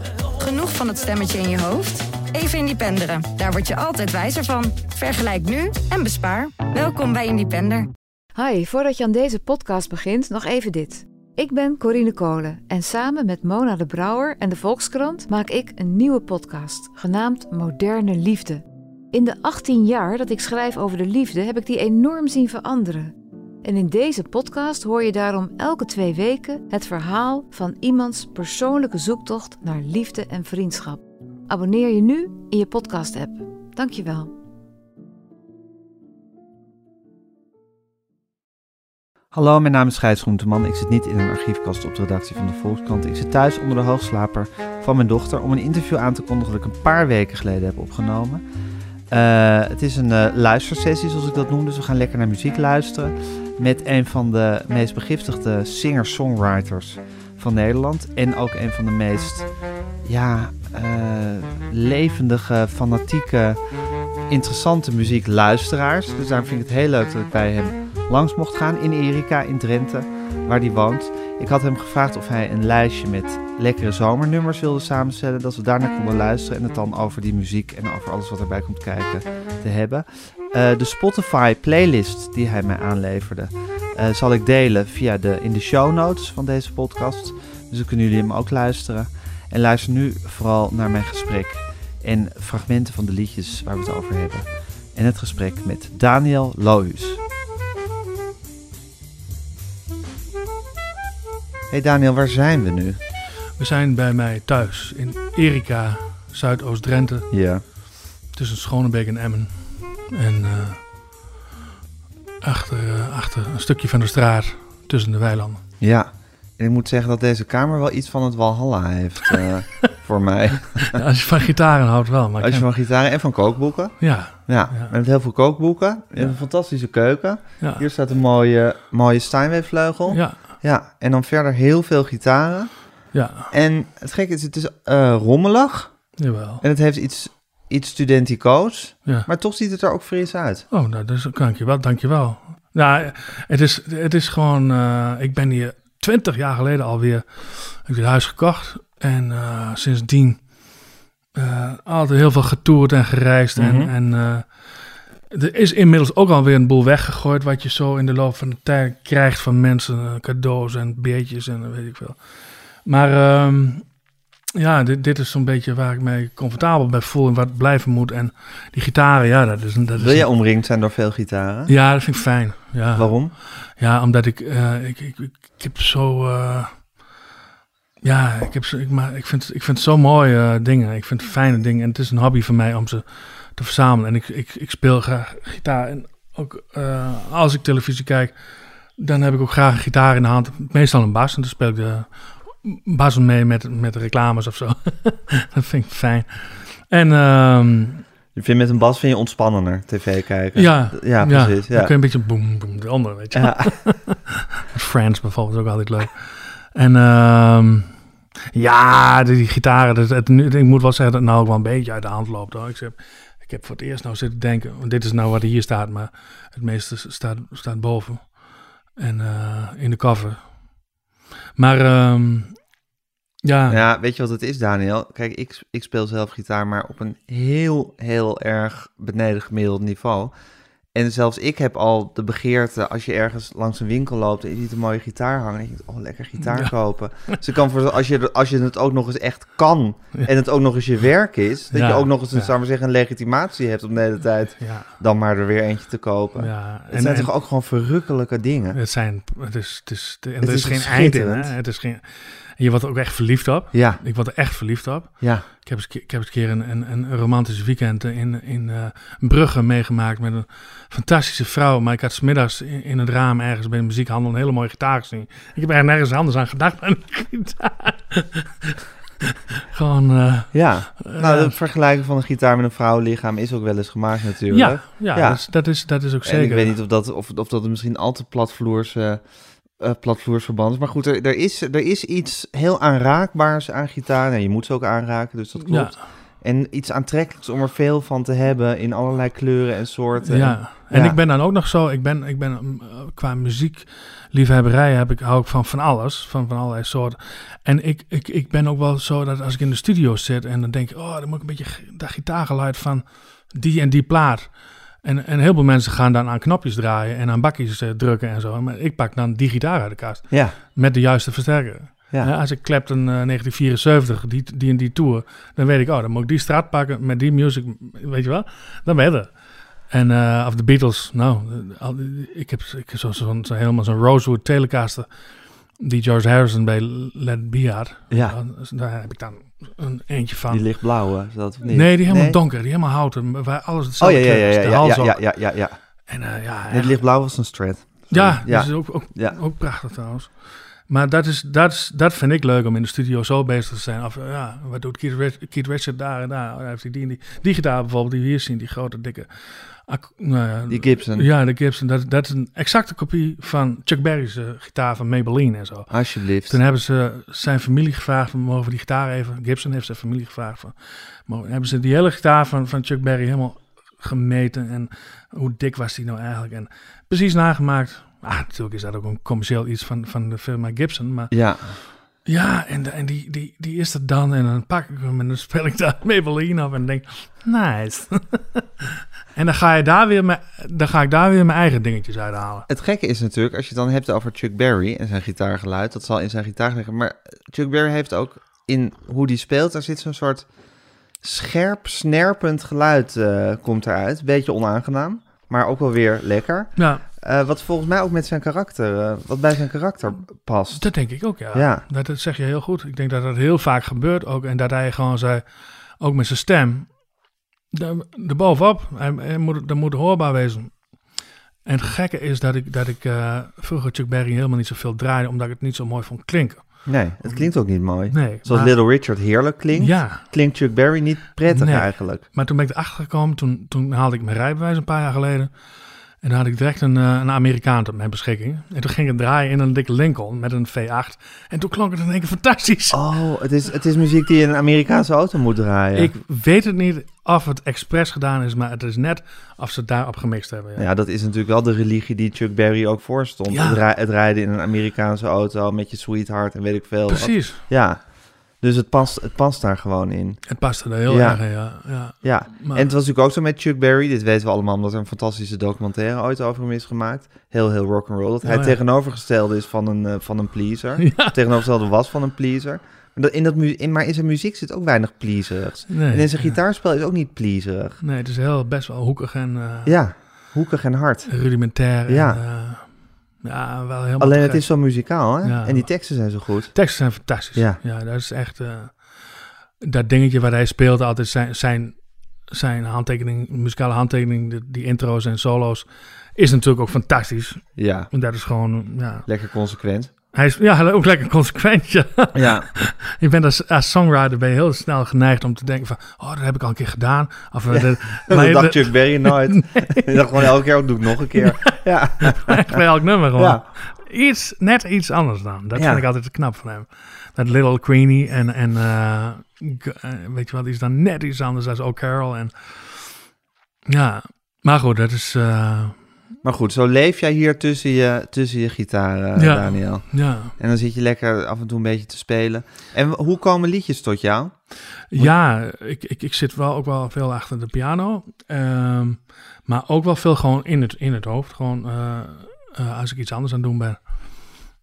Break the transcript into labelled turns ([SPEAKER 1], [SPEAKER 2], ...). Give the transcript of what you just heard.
[SPEAKER 1] Genoeg van het stemmetje in je hoofd? Even Independeren. Daar word je altijd wijzer van. Vergelijk nu en bespaar. Welkom bij Independer.
[SPEAKER 2] Hi, voordat je aan deze podcast begint, nog even dit. Ik ben Corine Kolen en samen met Mona de Brouwer en de Volkskrant maak ik een nieuwe podcast, genaamd Moderne Liefde. In de 18 jaar dat ik schrijf over de liefde heb ik die enorm zien veranderen. En in deze podcast hoor je daarom elke twee weken het verhaal van iemands persoonlijke zoektocht naar liefde en vriendschap. Abonneer je nu in je podcast-app. Dankjewel.
[SPEAKER 3] Hallo, mijn naam is Gijs Groenteman. Ik zit niet in een archiefkast op de redactie van de Volkskrant. Ik zit thuis onder de hoogslaper van mijn dochter om een interview aan te kondigen dat ik een paar weken geleden heb opgenomen. Uh, het is een uh, luistersessie, zoals ik dat noem, dus we gaan lekker naar muziek luisteren met een van de meest begiftigde singer-songwriters van Nederland en ook een van de meest ja, uh, levendige, fanatieke, interessante muziekluisteraars. Dus daarom vind ik het heel leuk dat ik bij hem langs mocht gaan in Erika in Drenthe, waar hij woont. Ik had hem gevraagd of hij een lijstje met lekkere zomernummers wilde samenstellen, dat we daarna konden luisteren en het dan over die muziek en over alles wat erbij komt kijken te hebben. Uh, de Spotify playlist die hij mij aanleverde, uh, zal ik delen via de, in de show notes van deze podcast. Dus dan kunnen jullie hem ook luisteren. En luister nu vooral naar mijn gesprek en fragmenten van de liedjes waar we het over hebben. En het gesprek met Daniel Lohuus. Hey Daniel, waar zijn we nu?
[SPEAKER 4] We zijn bij mij thuis in Erika, Zuidoost-Drenthe.
[SPEAKER 3] Ja.
[SPEAKER 4] Tussen Schonebeek en Emmen. En uh, achter, uh, achter een stukje van de straat tussen de weilanden.
[SPEAKER 3] Ja, en ik moet zeggen dat deze kamer wel iets van het Walhalla heeft uh, voor mij.
[SPEAKER 4] Ja, als je van gitaren houdt wel. Maar
[SPEAKER 3] als je van gitaren en van kookboeken.
[SPEAKER 4] Ja.
[SPEAKER 3] Ja, ja. met heel veel kookboeken. Je hebt een fantastische keuken. Ja. Hier staat een mooie, mooie Steinway-vleugel.
[SPEAKER 4] Ja.
[SPEAKER 3] Ja, en dan verder heel veel gitaren.
[SPEAKER 4] Ja.
[SPEAKER 3] En het gekke is, het is uh, rommelig.
[SPEAKER 4] Jawel.
[SPEAKER 3] En het heeft iets, iets studenticoos.
[SPEAKER 4] Ja.
[SPEAKER 3] Maar toch ziet het er ook fris uit.
[SPEAKER 4] Oh, nou, dus dank je wel. Dank je wel. Nou, het is, het is gewoon... Uh, ik ben hier twintig jaar geleden alweer... Heb ik dit huis gekocht. En uh, sindsdien... altijd heel veel getoerd en gereisd. Mm -hmm. En... en er is inmiddels ook alweer een boel weggegooid wat je zo in de loop van de tijd krijgt van mensen. Cadeaus en beetjes en weet ik veel. Maar um, ja, dit, dit is zo'n beetje waar ik mij comfortabel bij voel en wat blijven moet. En die gitaren, ja, dat is... Dat is
[SPEAKER 3] Wil jij omringd zijn door veel gitaren?
[SPEAKER 4] Ja, dat vind ik fijn. Ja.
[SPEAKER 3] Waarom?
[SPEAKER 4] Ja, omdat ik, uh, ik, ik, ik, ik, heb zo... Uh, ja, ik, heb zo, ik, maar ik, vind, ik vind zo mooie uh, dingen. Ik vind fijne dingen. En het is een hobby van mij om ze te verzamelen. En ik, ik, ik speel graag gitaar. En ook uh, als ik televisie kijk, dan heb ik ook graag een gitaar in de hand. Meestal een bas. En dan speel ik de bas mee met, met reclames of zo. dat vind ik fijn. En... Um,
[SPEAKER 3] je vindt met een bas vind je ontspannender tv kijken.
[SPEAKER 4] Ja,
[SPEAKER 3] ja precies. Ja.
[SPEAKER 4] Dan kun je een beetje boem, boem, de andere, weet je.
[SPEAKER 3] Ja.
[SPEAKER 4] Friends bijvoorbeeld ook altijd leuk. En um, ja, die, die gitaren, het, het, ik moet wel zeggen dat het nou ook wel een beetje uit de hand loopt. Hoor. Ik, zeg, ik heb voor het eerst nou zitten denken, want dit is nou wat hier staat, maar het meeste staat, staat boven. En uh, in de cover. Maar um, ja.
[SPEAKER 3] Ja, weet je wat het is, Daniel? Kijk, ik, ik speel zelf gitaar, maar op een heel, heel erg beneden gemiddeld niveau. En zelfs ik heb al de begeerte, als je ergens langs een winkel loopt en je ziet een mooie gitaar hangen, en je denkt, oh, lekker gitaar ja. kopen. Dus kan voor als je, als je het ook nog eens echt kan ja. en het ook nog eens je werk is, dat ja. je ook nog eens, een, zou maar zeggen, een legitimatie hebt om de hele tijd dan maar er weer eentje te kopen.
[SPEAKER 4] Ja.
[SPEAKER 3] Het en, zijn toch ook gewoon verrukkelijke dingen?
[SPEAKER 4] Het zijn, het is, het is, en het er is, is geen eind in, hè? Het is geen... En je wordt er ook echt verliefd op.
[SPEAKER 3] Ja.
[SPEAKER 4] Ik word er echt verliefd op.
[SPEAKER 3] Ja.
[SPEAKER 4] Ik heb eens, ik heb eens een keer een, een, een romantisch weekend in, in uh, Brugge meegemaakt met een fantastische vrouw. Maar ik had smiddags in, in het raam ergens bij de muziekhandel een hele mooie gitaar gezien. Ik heb er nergens anders aan gedacht dan een gitaar. Gewoon... Uh,
[SPEAKER 3] ja, nou, het vergelijken van een gitaar met een vrouwenlichaam is ook wel eens gemaakt natuurlijk.
[SPEAKER 4] Ja, ja, ja. Dat, is, dat, is, dat is ook
[SPEAKER 3] en
[SPEAKER 4] zeker.
[SPEAKER 3] ik weet niet of dat, of, of dat misschien al te platvloers... Uh, uh, platvloersverband is. Maar goed, er, er, is, er is iets heel aanraakbaars aan gitaar. En je moet ze ook aanraken, dus dat klopt.
[SPEAKER 4] Ja.
[SPEAKER 3] En iets aantrekkelijks om er veel van te hebben in allerlei kleuren en soorten.
[SPEAKER 4] Ja, en
[SPEAKER 3] Ja.
[SPEAKER 4] ik ben dan ook nog zo, ik ben, ik ben mm, eh, qua muziekliefhebberij heb ik, hou ik van van alles, van, van allerlei soorten. En ik, ik, ik ben ook wel zo dat als ik in de studio zit en dan denk ik, oh, dan moet ik een beetje dat gitaargeluid van die en die plaat. En, en heel veel mensen gaan dan aan knopjes draaien en aan bakjes eh, drukken en zo. Maar ik pak dan die gitaar uit de kast
[SPEAKER 3] Ja,
[SPEAKER 4] met de juiste versterker.
[SPEAKER 3] ja.
[SPEAKER 4] Ja, als ik Clapton eh 1974, die, die en die tour, dan weet ik, oh, dan moet ik die straat pakken met die music, weet je wel? Dan ben je er. En eh of de Beatles, nou, eh, ik heb, ik heb zo, zo, zo helemaal zo'n Rosewood Telecaster die George Harrison bij Let had.
[SPEAKER 3] Ja.
[SPEAKER 4] Daar heb ik dan een eentje van.
[SPEAKER 3] Die lichtblauwe, is dat niet?
[SPEAKER 4] nee, die helemaal donker, die helemaal houten, waar alles
[SPEAKER 3] Oh
[SPEAKER 4] hetzelfde
[SPEAKER 3] ja, ja, ja,
[SPEAKER 4] kleur is,
[SPEAKER 3] ja,
[SPEAKER 4] de
[SPEAKER 3] ja,
[SPEAKER 4] hals
[SPEAKER 3] ja, ja, ja, ja, ja.
[SPEAKER 4] En eh, ja,
[SPEAKER 3] Nee, lichtblauw was een strat.
[SPEAKER 4] ja,
[SPEAKER 3] ja.
[SPEAKER 4] dat is ook, ook,
[SPEAKER 3] Ja.
[SPEAKER 4] ook prachtig trouwens. Maar dat, is, dat, is, dat vind ik leuk om in de studio zo bezig te zijn. Of ja, wat doet Keith, Rich- Keith Richard daar en daar? Oh, hij heeft hij die en die. Die gitaar bijvoorbeeld, die we hier zien, die grote, dikke... ja,
[SPEAKER 3] Die Gibson.
[SPEAKER 4] Ja, de Gibson. Dat, dat is een exacte kopie van Chuck Berry's eh, gitaar van Maybelline en zo.
[SPEAKER 3] Alsjeblieft.
[SPEAKER 4] Toen hebben ze zijn familie gevraagd, van, mogen we die gitaar even... Gibson heeft zijn familie gevraagd van... mogen- hebben ze die hele gitaar van, van Chuck Berry helemaal gemeten. En hoe dik was die nou eigenlijk? En precies nagemaakt. Ah, natuurlijk is dat ook een commercieel iets van, van de firma Gibson. Maar
[SPEAKER 3] Ja,
[SPEAKER 4] ja, en, de- en die, die, die is er dan. En dan pak ik hem en dan speel ik daar Maybelline op. En denk, nice. en dan ga, je daar weer mijn, dan ga ik daar weer mijn eigen dingetjes uithalen.
[SPEAKER 3] het gekke is natuurlijk, als je het dan hebt over Chuck Berry en zijn gitaargeluid, dat zal in zijn gitaar liggen. Maar Chuck Berry heeft ook in hoe die speelt, daar zit zo'n soort scherp, snerpend geluid eh, komt eruit. Beetje onaangenaam, maar ook wel weer lekker.
[SPEAKER 4] Ja,
[SPEAKER 3] Eh, wat volgens mij ook met zijn karakter, eh, wat bij zijn karakter past.
[SPEAKER 4] dat denk ik ook, ja.
[SPEAKER 3] Ja.
[SPEAKER 4] Dat, dat zeg je heel goed. Ik denk dat dat heel vaak gebeurt ook. En dat hij gewoon zei, ook met zijn stem, de, de bovenop, hij, hij moet, dat moet hoorbaar wezen. En het gekke is dat ik, dat ik eh, vroeger Chuck Berry helemaal niet zoveel draaide, omdat ik het niet zo mooi vond klinken.
[SPEAKER 3] Nee, het klinkt ook niet mooi.
[SPEAKER 4] Nee,
[SPEAKER 3] Zoals
[SPEAKER 4] maar-
[SPEAKER 3] Little Richard heerlijk klinkt,
[SPEAKER 4] Ja,
[SPEAKER 3] klinkt Chuck Berry niet prettig
[SPEAKER 4] Nee.
[SPEAKER 3] eigenlijk.
[SPEAKER 4] Maar toen ben ik erachter gekomen, toen, toen haalde ik mijn rijbewijs een paar jaar geleden. En dan had ik direct een, eh, een Amerikaan tot mijn beschikking. En toen ging het draaien in een dikke Lincoln met een V8. En toen klonk het in één keer fantastisch.
[SPEAKER 3] Oh, het is, het is muziek die in een Amerikaanse auto moet draaien.
[SPEAKER 4] Ik weet het niet of het expres gedaan is, maar het is net of ze het daarop gemixt hebben. Ja.
[SPEAKER 3] Ja, dat is natuurlijk wel de religie die Chuck Berry ook voorstond.
[SPEAKER 4] Ja.
[SPEAKER 3] Het, rij- het rijden in een Amerikaanse auto met je sweetheart en weet ik veel.
[SPEAKER 4] Precies.
[SPEAKER 3] Ja, dus het past, het past daar gewoon in.
[SPEAKER 4] Het paste er heel
[SPEAKER 3] Ja.
[SPEAKER 4] erg in, ja. ja.
[SPEAKER 3] Ja,
[SPEAKER 4] Maar-
[SPEAKER 3] en het was natuurlijk ook zo met Chuck Berry. Dit weten we allemaal omdat er een fantastische documentaire ooit over hem is gemaakt. Heel, heel rock'n'roll. Dat hij
[SPEAKER 4] Oh,
[SPEAKER 3] tegenovergestelde is van een, eh, van een pleaser.
[SPEAKER 4] Ja.
[SPEAKER 3] Tegenovergestelde was van een pleaser. In dat in, maar in zijn muziek zit ook weinig pleaserigs.
[SPEAKER 4] Nee,
[SPEAKER 3] En in zijn
[SPEAKER 4] ja.
[SPEAKER 3] gitaarspel is ook niet pleaserig.
[SPEAKER 4] Nee, het is heel best wel hoekig en eh,
[SPEAKER 3] Ja, hoekig en hard.
[SPEAKER 4] rudimentair.
[SPEAKER 3] Ja.
[SPEAKER 4] En, eh, ja, wel helemaal
[SPEAKER 3] Alleen het is zo muzikaal, hè?
[SPEAKER 4] Ja.
[SPEAKER 3] En die teksten zijn zo goed.
[SPEAKER 4] Teksten zijn fantastisch.
[SPEAKER 3] Ja.
[SPEAKER 4] Ja, dat is echt... eh, dat dingetje waar hij speelt, altijd zijn, zijn, zijn handtekening, muzikale handtekening, de- die intro's en solo's, is natuurlijk ook fantastisch.
[SPEAKER 3] Ja,
[SPEAKER 4] En dat is gewoon, ja...
[SPEAKER 3] lekker consequent.
[SPEAKER 4] Hij is ja, ook lekker consequent, ja.
[SPEAKER 3] Ja,
[SPEAKER 4] Je bent als, als songwriter ben je heel snel geneigd om te denken van... Oh, dat heb ik al een keer gedaan. Of, eh, de-
[SPEAKER 3] dat
[SPEAKER 4] maar je-
[SPEAKER 3] dacht Chuck Berry nooit. Je dacht gewoon elke keer, oh, doe ik nog een keer. Ja,
[SPEAKER 4] echt bij elk nummer gewoon.
[SPEAKER 3] ja.
[SPEAKER 4] Iets, net iets anders dan. Dat
[SPEAKER 3] Ja.
[SPEAKER 4] vind ik altijd knap van hem. Dat Little Queenie en, en eh, eh, weet je wat, die is dan net iets anders dan O'Carroll. En ja, maar goed, dat is,
[SPEAKER 3] Maar goed, zo leef jij hier tussen je, tussen je gitaar, eh,
[SPEAKER 4] Ja.
[SPEAKER 3] Daniel.
[SPEAKER 4] ja.
[SPEAKER 3] En dan zit je lekker af en toe een beetje te spelen. En hoe komen liedjes tot jou?
[SPEAKER 4] Ja, ik, ik, ik zit wel ook wel veel achter de piano. Ehm, maar ook wel veel gewoon in het, in het hoofd. Gewoon eh, eh, als ik iets anders aan het doen ben.